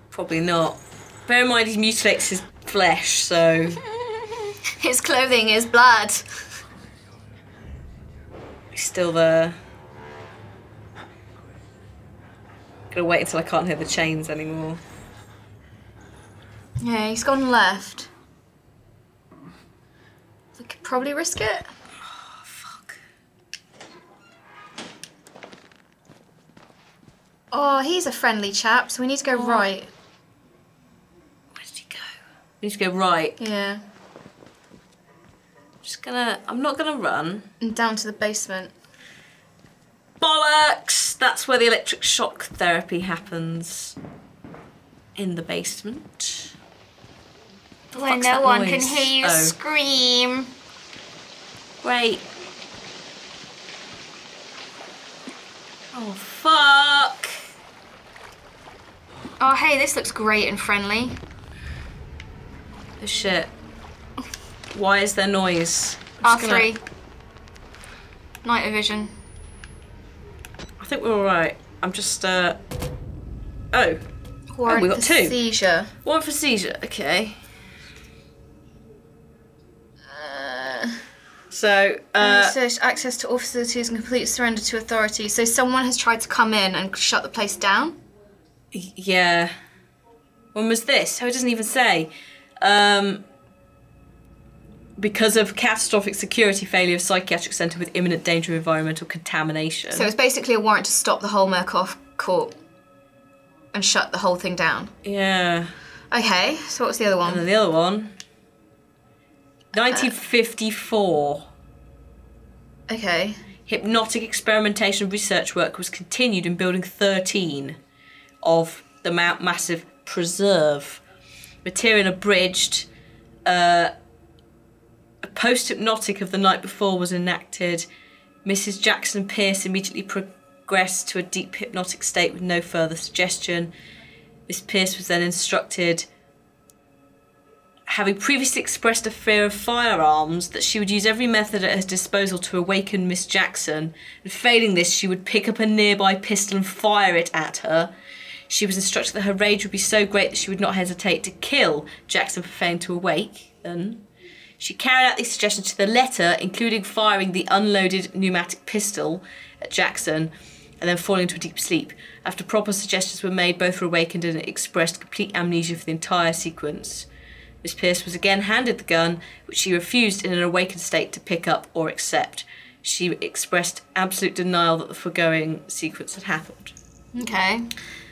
Probably not. Bear in mind he mutilates his flesh, so His clothing is blood. he's still there. Gonna wait until I can't hear the chains anymore. Yeah, he's gone left. We could probably risk it. Oh, he's a friendly chap, so we need to go oh. right. Where did he go? We need to go right. Yeah. Just gonna. I'm not gonna run. And down to the basement. Bollocks! That's where the electric shock therapy happens. In the basement. Where no that one can hear you Oh. scream. Great. Oh fuck! Oh, hey, this looks great and friendly. Oh shit. Why is there noise? I'm just R3. gonna- Night vision. I think we're alright. I'm just uh Oh. Warrant we got for two. seizure. One for seizure, okay. Uh, So uh access to all facilities and complete surrender to authority. So someone has tried to come in and shut the place down. Yeah. When was this? Oh it doesn't even say. Um because of catastrophic security failure of psychiatric centre with imminent danger of environmental contamination. So it's basically a warrant to stop the whole Murkoff court and shut the whole thing down. yeah. Okay, so what's the other And one? the other one. 1954. Okay. Hypnotic experimentation research work was continued in Building 13 of the Mount Massive Preserve. Material abridged. Uh, a post hypnotic of the night before was enacted. Mrs. Jackson Pierce immediately progressed to a deep hypnotic state with no further suggestion. Miss Pierce was then instructed having previously expressed a fear of firearms, that she would use every method at her disposal to awaken Miss Jackson, and failing this, she would pick up a nearby pistol and fire it at her. She was instructed that her rage would be so great that she would not hesitate to kill Jackson for failing to awake. Then she carried out these suggestions to the letter, including firing the unloaded pneumatic pistol at Jackson and then falling into a deep sleep. After proper suggestions were made, both were awakened and expressed complete amnesia for the entire sequence. Miss Pierce was again handed the gun, which she refused in an awakened state to pick up or accept. She expressed absolute denial that the foregoing sequence had happened. Okay.